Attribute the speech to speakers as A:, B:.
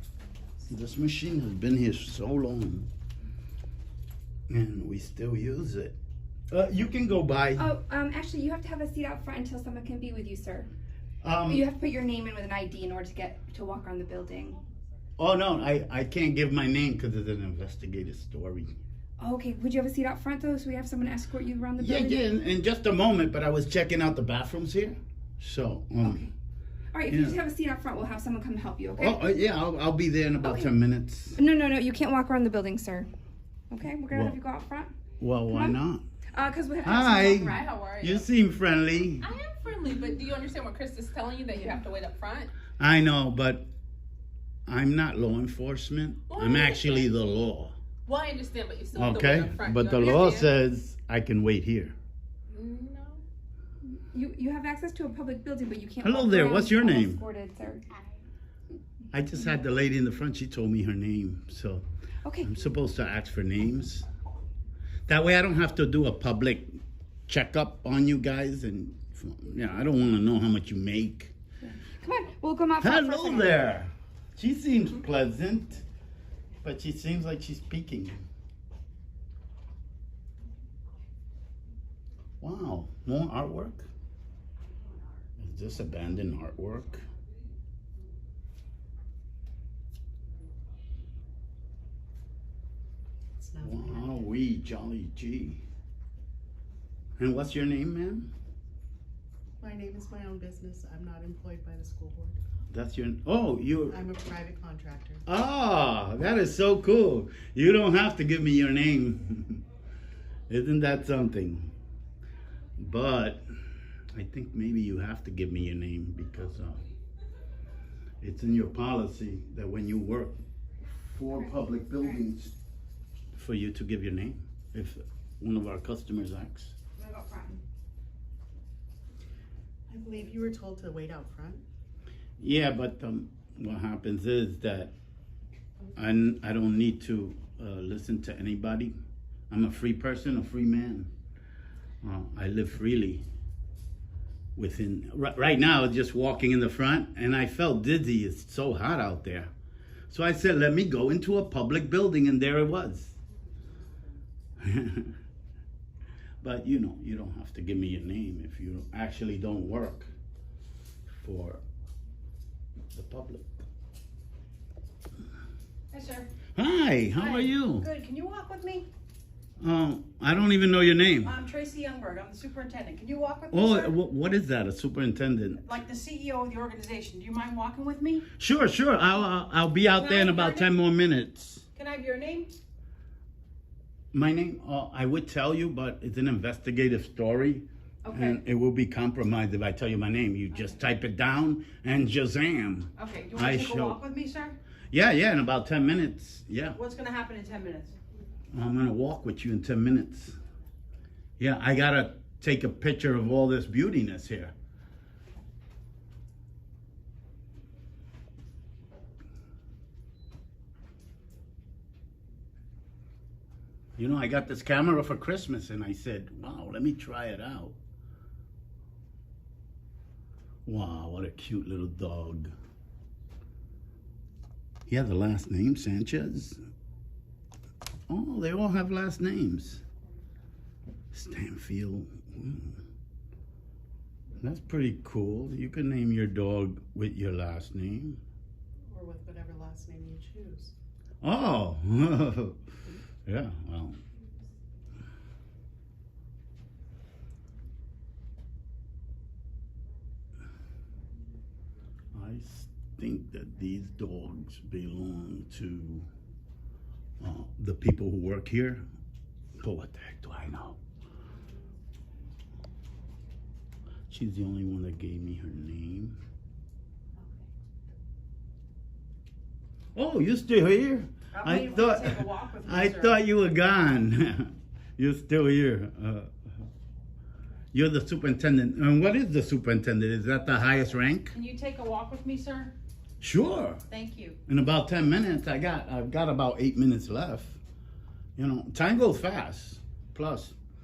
A: This machine has been here so long. And we still use it. Uh, you can go by.
B: Oh, um, actually, you have to have a seat out front until someone can be with you, sir.
A: Um,
B: You have to put your name in with an ID in order to get to walk around the building.
A: oh, no, I, I can't give my name because it's an investigative story.
B: Okay, would you have a seat out front though, so we have someone escort you around the
A: Yeah,
B: building?
A: yeah, in, in just a moment, but I was checking out the bathrooms here. So, um,
B: All right, if you
A: Yeah.
B: just have a seat out front, we'll have someone come help you. Okay.
A: oh, uh, yeah, I'll, I'll be there in about
B: Okay.
A: 10 minutes.
B: No, no, no. You can't walk around the building, sir. Okay, we're gonna
A: Well-
B: have you go out front.
A: Well, why
B: on.
A: not?
B: Uh, cause we have. to have someone
A: Hi.
B: walk
C: Hi, how are you?
A: You seem friendly.
C: I am friendly, but do you understand what Chris is telling you that you have to wait up front?
A: I know, but I'm not law enforcement.
C: Well,
A: I'm
C: I
A: actually the law.
C: Well, I understand, but you still have to wait
A: Okay?
C: up front.
A: But
C: you
A: the law
C: understand? Mm,
A: says I can wait here.
C: No.
B: You you have access to a public building, but you can't.
A: Hello
B: walk
A: there,
B: around
A: what's your name?
B: Escorted, sir.
A: I just had the lady in the front, she told me her name. So
B: Okay.
A: I'm supposed to ask for names. That way I don't have to do a public checkup on you guys and yeah, I don't want to know how much you make.
B: Come on, we'll come out. front for a
A: Hello
B: second.
A: there. She seems pleasant, but she seems like she's peeking. Wow, more artwork? Is this abandoned artwork?
D: It's not
A: Wow, we jolly gee. And what's your name, ma'am?
D: my name is my own business. I'm not employed by the school board.
A: That's your oh you
D: I'm a private contractor.
A: ah that is so cool. You don't have to give me your name. Isn't that something? But I think maybe you have to give me your name because uh, it's in your policy that when you work for public buildings, for you to give your name if one of our customers asks.
B: We'll go out front.
D: I believe you were told to wait out front.
A: Yeah, but um, what happens is that I, n- I don't need to uh, listen to anybody. I'm a free person, a free man. Uh, I live freely. Within ri- right now, just walking in the front, and I felt dizzy. It's so hot out there, so I said, "Let me go into a public building," and there it was. but you know, you don't have to give me your name if you actually don't work for the public.
E: Hi, sir.
A: Hi, how are you?
E: Good. Can you walk with me?
A: Um, I don't even know your name.
E: I'm Tracy Youngberg. I'm the superintendendent. Can you walk with me,
A: Oh,
E: sir?
A: wh- what is that? A superintendent?
E: like the CEO of the organization. Do you mind walking with me?
A: Sure, sure. I'll I'll, I'll be out there in about ten more minutes.
E: Can I have your name?
A: My name? Uh, I would tell you, but it's an investigative story,
E: Okay.
A: and it will be compromised if I tell you my name. You just type it down and Shazam!
E: Okay. Do you want
A: I
E: to take
A: shall-
E: a walk with me, sir?
A: Yeah, yeah. In about ten minutes. Yeah,
E: What's going to happen in 10 minutes?
A: I'm gonna walk with you in ten minutes. Yeah, I gotta take a picture of all this beautiness here. You know, I got this camera for Christmas and I said, wow, let me try it out. Wow, what a cute little dog. He had the last name, Sanchez. Oh, they all have last names. Stanfield. Hmm. That's pretty cool. You can name your dog with your last name.
D: Or with whatever last name you choose.
A: Oh, yeah. Well, I s- think that these dogs belong to uh, the people who work here. But what the heck do I know? She's the only one that gave me her name. Oh, you still here?
E: I'm
A: I
E: waiting for you
A: thought
E: to take a walk with me,
A: I
E: sir.
A: thought you were gone. You're still here. Uh, You're the superintendent. And what is the superintendent? Is that the highest rank?
E: Can you take a walk with me, sir?
A: Sure.
E: Thank you.
A: In about ten minutes, I got I've got about eight minutes left. You know, time goes fast. Plus,